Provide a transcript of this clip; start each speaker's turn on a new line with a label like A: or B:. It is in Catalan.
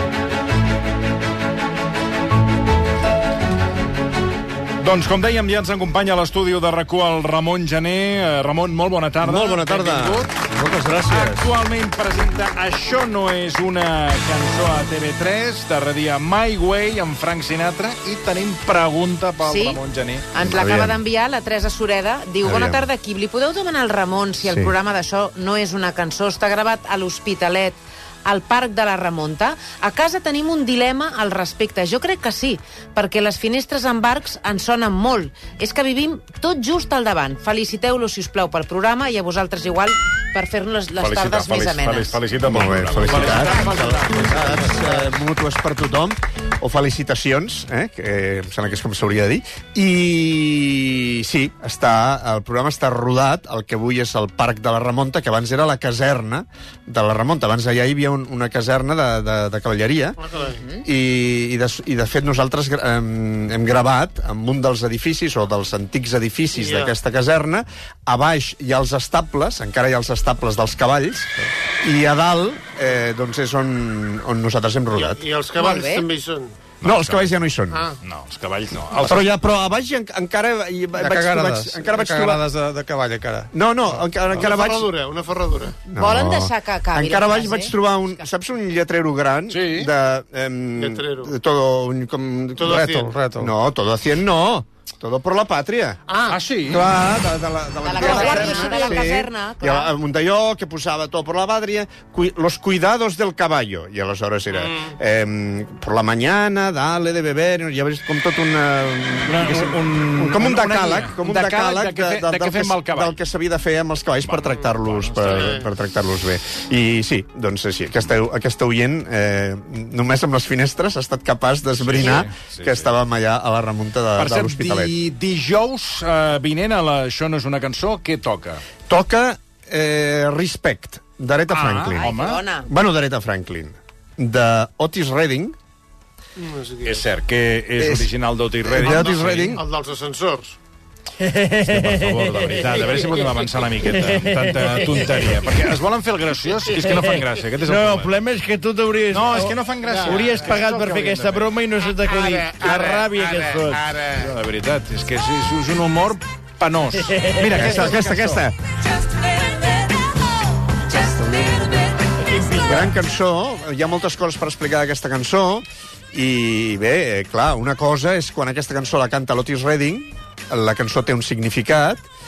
A: Doncs com dèiem, ja ens acompanya a l'estudi de rac el Ramon Gené. Eh, Ramon, molt bona tarda.
B: Molt bona tarda.
A: Benvingut.
B: Moltes gràcies.
A: Actualment presenta Això no és una cançó a TV3, darrer dia My Way, amb Frank Sinatra, i tenim pregunta pel
C: Sí.
A: Ramon Gené.
C: Ens l'acaba
B: Aviam.
C: d'enviar la Teresa Sureda. Diu, bona
B: Aviam.
C: tarda, equip. Li podeu demanar al Ramon si el
B: Sí.
C: programa d'això no és una cançó? Està gravat a l'Hospitalet, al Parc de la Remonta. A casa tenim un dilema al respecte. Jo crec que sí, perquè les finestres amb arcs ens sonen molt. És que vivim tot just al davant. Feliciteu-lo, si us plau, pel programa i a vosaltres igual per fer-nos Ah, les tardes més amenes.
A: felicita
B: Molt bé,
A: Felicitat.
B: felicitats eh, mútues per tothom, o felicitacions, eh, que eh, em sembla que és com s'hauria de dir. I sí, està, el programa està rodat, el que avui és el Parc de la Remonta, que abans era la caserna de la Remonta. Abans allà hi havia un, una caserna de, de, de cavalleria, i, i, de, i de fet nosaltres gra- hem, hem gravat en un dels edificis o dels antics edificis yeah. d'aquesta caserna a baix hi ha els estables encara hi ha els estables dels cavalls i a dalt eh, doncs és on, on nosaltres hem rodat
D: I els
C: Molt
D: cavalls
C: bé.
D: també hi són.
B: no, els cavalls ja no hi són
D: Ah.
A: No, els cavalls no. Els...
B: Però, ja, però a baix en, encara hi, vaig, vaig, encara vaig trobar...
E: de, de cavall, encara.
B: No, no, encara, encara
D: una
B: vaig...
D: ferradura, una ferradura.
B: No.
C: Volen deixar que acabi
B: Encara
C: la
B: vaig,
C: frase?
B: vaig trobar un... Saps un lletrero gran?
A: Sí.
B: De, ehm,
D: Lletrero.
B: De todo... Un, com,
D: Todo a cien.
E: Reto.
B: No, todo a 100 no. Todo por la patria.
A: Ah, sí?
E: Clar, de, de la,
C: De la
B: De la
C: caserna,
B: caserna,
C: de la
B: sí.
C: caserna,
B: I a
C: clar.
B: Montelló, que posava tot per la patria, cui- los cuidados del caballo. I aleshores era... Mm. Eh, por la mañana, dale de beber... Ja veus com tot una...
A: Una-
B: diguéssim,
A: un-
B: un, com un
A: una
B: decàleg,
A: guia.
B: com
A: Un
B: un
A: decàleg de
B: decàleg
A: què fe- de què
B: del,
A: fem el
B: que,
A: cavall.
B: del que s'havia de fer amb els cavalls per tractar-los per, per tractar-los bé. I sí, doncs així, aquesta, aquesta oient, eh, només amb les finestres, ha estat capaç d'esbrinar sí, sí, sí, que estàvem allà a la remunta Ah, de,
A: Per
B: de
A: cert,
B: l'Hospitalet.
A: di, dijous eh, vinent a la Això no és una cançó, què toca?
B: Toca eh, Respect, d'Aretha
A: Ah,
B: Franklin.
C: Ai,
A: Home.
C: que dona.
B: Bueno, d'Aretha Franklin. De Otis Redding.
D: No sé
A: És cert que és,
B: És-
A: original d'Otis Redding.
B: de Otis Redding.
D: El dels ascensors.
A: Per favor, de veritat, a veure si podem avançar una miqueta amb tanta tonteria. Perquè es volen fer el graciós i és que no fan gràcia. Aquest és el
F: No, el
A: problema.
F: problema és que tu t'hauries...
A: No, és que no fan gràcia.
F: Hauries
A: Això és
F: pagat
A: el
F: per
A: que
F: fer
A: haurien de
F: aquesta broma i no se t'ha acudit. La ràbia que et fot.
D: Ara,
A: No, de veritat, és que és, és, és un humor penós. Mira,
B: Aquesta,
A: aquesta,
B: aquesta, aquesta. Gran cançó, hi ha moltes coses per explicar d'aquesta cançó, i bé, eh, clar, una cosa és quan aquesta cançó la canta l'Otis Redding, la cançó té un significat,